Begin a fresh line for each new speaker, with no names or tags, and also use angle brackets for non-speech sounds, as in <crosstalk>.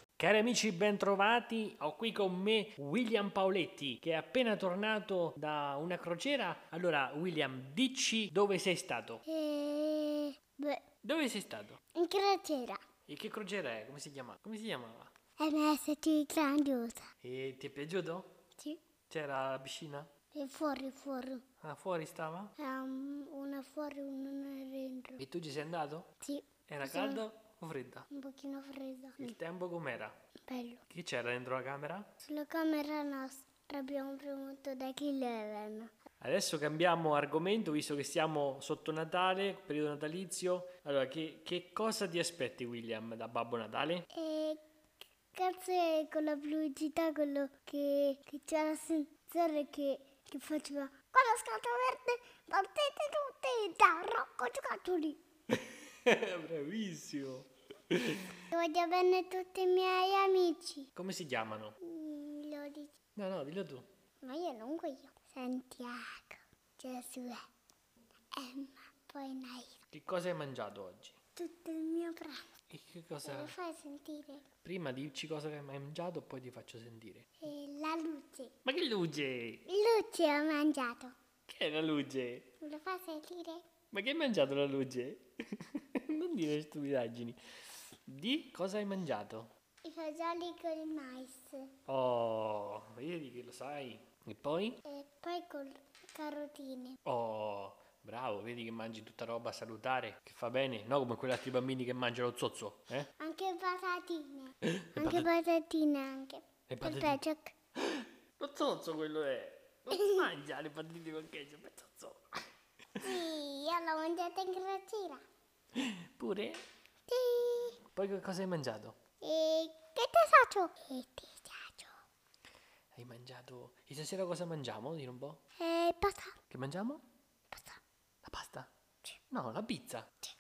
Cari amici, bentrovati. Ho qui con me William Paoletti che è appena tornato da una crociera. Allora, William, dici dove sei stato?
Eh, beh,
Dove sei stato?
in crociera.
E che crociera è? Come si chiama? Come si chiamava?
MST grandiosa.
E ti è piaciuto?
Sì.
C'era la piscina?
E fuori, fuori.
Ah, fuori stava?
Ehm, una fuori, una dentro.
E tu ci sei andato?
Sì.
Era
Sì.
caldo o fredda?
Un pochino fredda.
Il tempo com'era?
Bello.
Chi c'era dentro la camera?
Sulla camera nostra abbiamo premuto da Kill Eleven.
Adesso cambiamo argomento, visto che siamo sotto Natale, periodo natalizio. Allora, che, che cosa ti aspetti, William, da Babbo Natale?
E cazzo è quella pubblicità, quello che, che c'era sensore che, che faceva... Con la scatola verde partite tutti da Rocco Giocattoli.
<laughs> Bravissimo!
Voglio bene tutti i miei amici.
Come si chiamano?
Mm, Lo dici.
No, no, dillo tu.
Ma io non voglio. Santiago, Giosuè, Emma, poi Naira.
Che cosa hai mangiato oggi?
Tutto il mio pranzo.
E che
Se
cosa...
lo fai sentire?
Prima dici cosa hai mangiato, poi ti faccio sentire.
E eh, la luce.
Ma che luce?
Luce ho mangiato.
Che è la luce?
Me lo fai sentire?
Ma che hai mangiato la luce? <laughs> non dire stupidaggini. Di cosa hai mangiato?
I fagioli con il mais.
Oh, vedi che lo sai. E poi?
E poi con carotine.
Oh, bravo, vedi che mangi tutta roba salutare, che fa bene, no come quegli altri bambini che mangiano lo zozzo, eh?
Anche patatine.
patat-
Anche patatine anche.
Eh, E
Col
patatine.
ketchup.
Lo zozzo quello è. Non si mangia le patatine con ketchup, è zozzo.
Sì, io l'ho mangiata in crociera.
Pure?
Sì.
Poi che cosa hai mangiato?
E che ti faccio? E ti faccio?
Hai mangiato... E stasera cosa mangiamo? Dì un po'.
E basta,
Che mangiamo?
basta.
La pasta? No, la pizza.